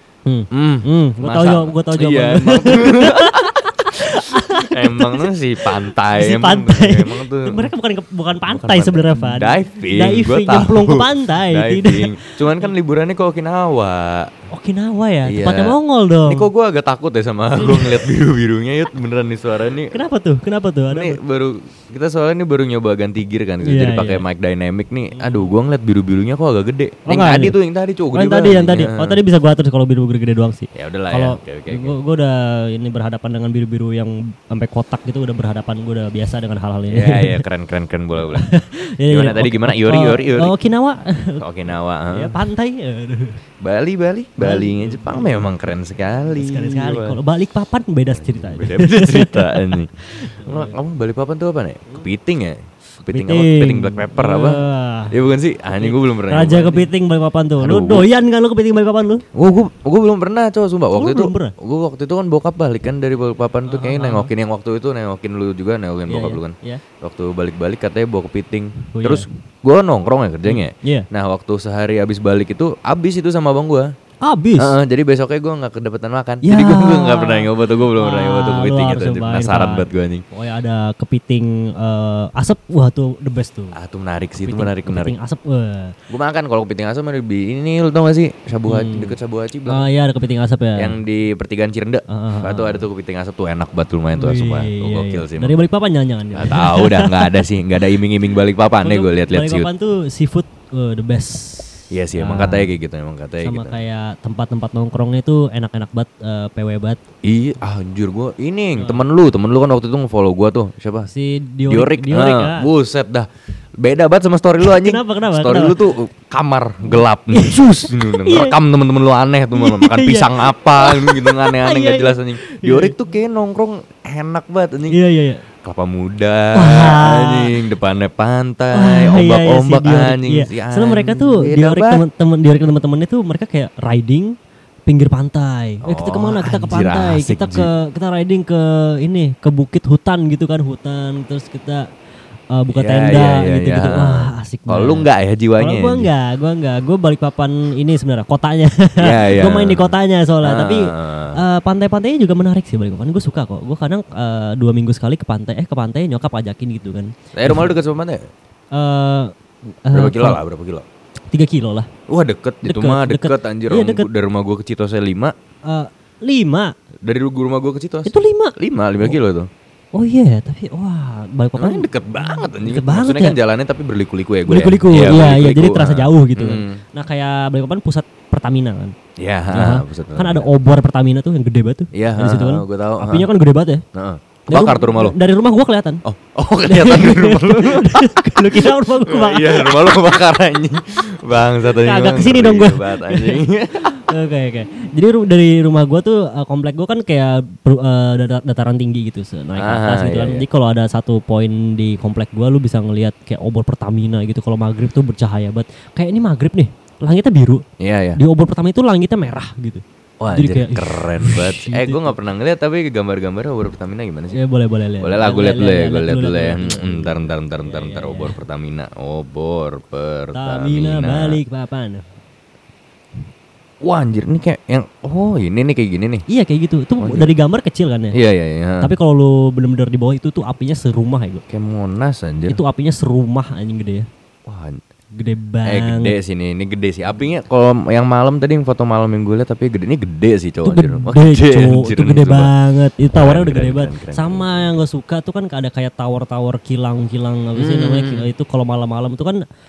Hmm. Mm. Hmm, gua tahu Masa- jawab- gua tahu Iya, jawaban. emang. emang tuh si pantai. Si emang- pantai. Emang tuh. Mereka bukan ke- bukan pantai sebenarnya, Van. Diving, gua Diving tahu. nyemplung ke pantai. Diving. Tidak. Cuman kan liburannya ke Okinawa. Okinawa ya, Iya. tempatnya Mongol dong. Ini kok gue agak takut ya sama gue ngeliat biru-birunya yut beneran nih suara nih. Kenapa tuh? Kenapa tuh? Ada Ini baru kita soalnya ini baru nyoba ganti gear kan gitu. Iya, Jadi pakai iya. mic dynamic nih. Aduh, gua ngeliat biru-birunya kok agak gede. Oh, yang nggak tadi ada. tuh, yang tadi cowok Oh, yang tadi, yang tadi. Oh, tadi bisa gua atur kalau biru biru gede doang sih. Ya udahlah ya. Kalau Oke, oke, oke. gua, gua udah ini berhadapan dengan biru-biru yang sampai kotak gitu udah berhadapan gua udah biasa dengan hal-hal ini. Ya, ya keren keren keren bola bola. Iya, Gimana iya. tadi Ok- gimana? Yori oh, yori yori. oh, Okinawa. Okinawa. eh. ya pantai. Iya, Aduh. Bali Bali Bali Jepang memang keren sekali. Sekali-sekali Wah. kalau balik papan beda cerita aja. beda beda cerita nih. Kamu, kamu balik papan tuh apa nih? Kepiting ya? Kepiting apa? Kepiting black pepper apa? Wah. Ya bukan sih. Ah ini gue belum pernah. Raja nyoba. kepiting balik papan tuh. Lu Aduh, gua- doyan kan lu kepiting balik papan lu? Gue gue gue belum pernah coba sumpah waktu Lu itu. belum pernah? Ah. Gue waktu itu kan bokap balik kan dari balik papan tuh kayaknya nengokin yang waktu itu nengokin lu juga nengokin bokap lu kan. Iya. Waktu balik-balik katanya bawa kepiting. Oh, iya. Terus gue nongkrong ya kerjanya. Iya. Nah waktu sehari abis balik itu abis itu sama abang gue. Abis. Heeh, jadi besoknya gue gak kedapetan makan. Ya. Jadi gue gak pernah nyoba tuh, gue belum pernah Wah, nyoba tuh lu kepiting harus gitu. anjir. cobain, Penasaran Pan. banget gue anjing. Pokoknya ada kepiting eh, asap, wah tuh the best tuh. Ah tuh menarik sih, itu Kepiting- menarik menarik. Kepiting asap, wah. Gue makan kalau kepiting asam ada di ini lu tau gak sih? Sabu Haji, deket Sabu Haji belakang. Oh iya ada kepiting asap Hmm. ya. Yang di pertigaan Cirende. Ah, Nah, tuh ada tuh kepiting asap tuh enak banget lumayan tuh asapnya. Wih, Tuh iya, gokil iya. sih. Dari balik papan jangan-jangan. dia. Gak tahu dah nggak ada sih, nggak ada iming-iming balik papan deh gue lihat-lihat Balik sih. papan tuh seafood eh, the best. Iya sih emang katanya kayak gitu, emang katanya Sama gitu. kayak tempat-tempat nongkrongnya tuh enak-enak banget, eh, PW banget. Iya, ah, anjir gue ini Ah. temen lu, temen lu kan waktu itu nge-follow gue tuh siapa? Si Diorik, Diorik, ah, ah. buset dah. Beda banget sama story lu anjing. Kenapa, kenapa, Story kenapa? Iya. lu tuh uh, kamar gelap nih. Sus, rekam temen-temen lu aneh tuh mama, makan pisang apa gitu gitu, aneh-aneh Iya, gak iya. jelas anjing. Diorik tuh kayak nongkrong enak banget anjing. Iya iya iya. Kelapa muda Wah. anjing, depannya pantai, Wah, iya, iya, si ombak-ombak Diorik, anjing. iya. si Soalnya mereka tuh anjing, beda diorik banget. teman-teman diorik teman-temannya tuh mereka kayak riding pinggir pantai. Eh kita Oh, kemana? Kita ke anjir, pantai. asik, kita ke kita riding ke ini ke bukit hutan gitu kan hutan. Terus kita eh, Iya, buka tenda iya, iya, gitu-gitu. iya. Wah asik Kalau lu enggak ya jiwanya. Kalau gue anjing. enggak, gue enggak, gue balik papan ini sebenarnya kotanya. Iya, iya. Gue main di kotanya soalnya, Ah. tapi eh, pantai-pantainya juga menarik sih balik papan. Gue suka kok. Gue kadang eh, dua minggu sekali ke pantai, eh ke pantai nyokap ajakin gitu kan. Eh rumah lu dekat sama pantai? Eh eh, Berapa kilo lah, berapa kilo? Tiga kilo lah. Wah deket, itu Deket, mah deket, deket. anjir Iya, orang deket. gua- dari rumah gua ke Citosnya 5 Eh lima, Dari ru- rumah gua ke Citos itu lima. 5, 5 kilo itu Oh iya, tapi wah balik Emangnya papan deket banget anjing Deket banget Maksudnya ya. kan jalannya tapi berliku-liku ya gue Beliku-liku, ya, iya, iya, berliku-liku, jadi terasa ah. jauh gitu kan. Hmm. Nah kayak balik papan pusat Pertamina kan. Iya Nah, kan ada obor Pertamina tuh yang gede banget tuh. Iya, Di situ kan. gue tau Apinya kan gede banget ya. Bakar tuh rumah lu Dari rumah gua kelihatan. Oh, oh kelihatan dari rumah lu Lu kira rumah gua Iya rumah lu kebakar anjing Bang satu Kagak kesini dong gua. anjing Oke oke. Jadi ru- dari rumah gua tuh eh, komplek gua kan kayak peru- eh, data- dataran tinggi gitu, se- naik ke Ah, atas gitu iya, kan. iya. Jadi kalau ada satu poin di komplek gua lu bisa ngelihat kayak obor Pertamina gitu. Kalau maghrib tuh bercahaya banget. Kayak ini maghrib nih, langitnya biru. Iya ya. Di obor Pertamina itu langitnya merah gitu. Wah, Jadi anjir, kayak, Gitu. ih, keren banget. Eh, gue nggak pernah ngeliat tapi gambar-gambarnya obor Pertamina gimana sih? Ya boleh boleh lihat. Boleh lah, gue liat dulu ya, gue liat lu, dulu ya. lu. Hmm, Ntar, ntar, ntar, ntar, ntar, obor Pertamina, obor Iya. Pertamina Pertamina. balik papan. Wah, anjir, ini kayak yang, oh ini nih kayak gini nih. Iya kayak gitu. Itu dari gambar kecil kan ya. Oh, Iya, iya, iya. Tapi kalau lu bener-bener di bawah itu tuh apinya serumah ya, gua. Kayak Monas anjir. Itu apinya serumah anjing gede ya. Wah, an- Gede eh banget. gede sih ini, ini gede sih. Apinya kalau yang malam tadi yang foto malam yang gue liat tapi gede ini gede sih itu cowok gede, Wah, cuk. anjir, itu ini gede sumpah. banget itu tawarnya Keren, udah gede keren, banget keren, keren, sama yang gue suka tuh kan ada kayak tower-tower kilang-kilang apa sih namanya Hmm, ki- itu kalau malam-malam itu kan